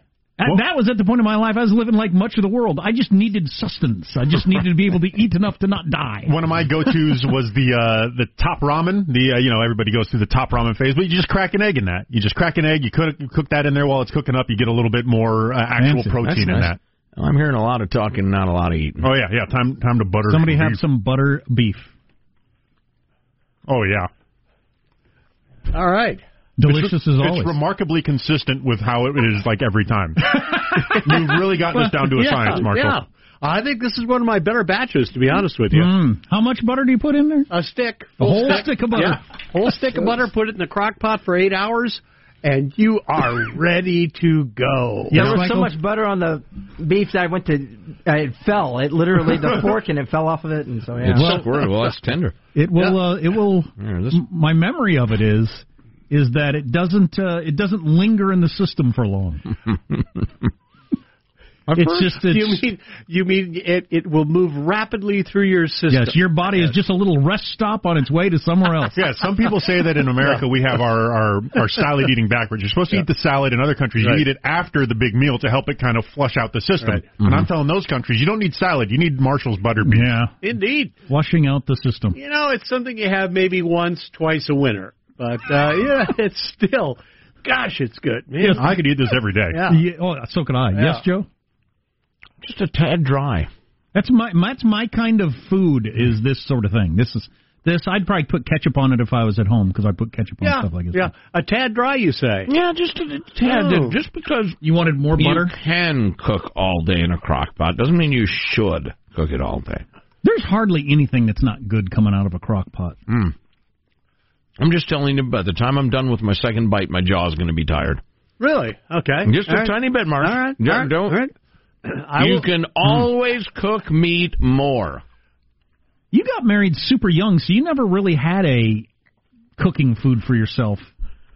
and that was at the point in my life I was living like much of the world. I just needed sustenance. I just needed to be able to eat enough to not die. One of my go-tos was the uh, the top ramen. The uh, you know everybody goes through the top ramen phase, but you just crack an egg in that. You just crack an egg. You cook you cook that in there while it's cooking up. You get a little bit more uh, actual Fancy. protein That's nice. in that. I'm hearing a lot of talking, not a lot of eating. Oh yeah, yeah. Time time to butter. Somebody some have beef. some butter beef. Oh yeah. All right. Delicious it's, as it's always. remarkably consistent with how it is like every time. You've really gotten this down to a yeah, science, Marshall. Yeah. I think this is one of my better batches, to be honest with you. Mm. How much butter do you put in there? A stick. A full whole stick of butter. Yeah. Whole stick of butter, put it in the crock pot for eight hours, and you are ready to go. Yes, there was Michael? so much butter on the beef that I went to. It fell. It literally the fork and it fell off of it, and so yeah. It's squirted. Well, that's tender. It will. Uh, it will. Yeah, this- m- my memory of it is is that it doesn't uh, it doesn't linger in the system for long. it's just it's, you mean you mean it? It will move rapidly through your system. yes, your body is just a little rest stop on its way to somewhere else. Yeah, some people say that in America we have our, our, our salad eating backwards. You're supposed to eat the salad in other countries. Right. You eat it after the big meal to help it kind of flush out the system. And I'm telling those countries, you don't need salad. You need Marshall's butter beef. Yeah, Indeed. flushing out the system. You know, it's something you have maybe once, twice a winter, but uh, yeah, it's still, gosh, it's good. Man. I could eat this every day. Yeah. Yeah, oh, so could I. Yes, Joe. Just a tad dry. That's my that's my kind of food. Is this sort of thing? This is this. I'd probably put ketchup on it if I was at home because I put ketchup on Yeah, stuff like this. yeah, a tad dry, you say? Yeah, just a tad. Oh. Just because You wanted more butter? you can cook all day in a crock pot doesn't mean you should cook it all day. There's hardly anything that's not good coming out of a crock pot. I'm just telling you, by the time I'm done with my second bite, my jaw's going to be tired. Really? Okay. Just All a right. tiny bit, Mark. All right. Don't, All right. don't- All right. I you will- can always cook meat more. You got married super young, so you never really had a cooking food for yourself.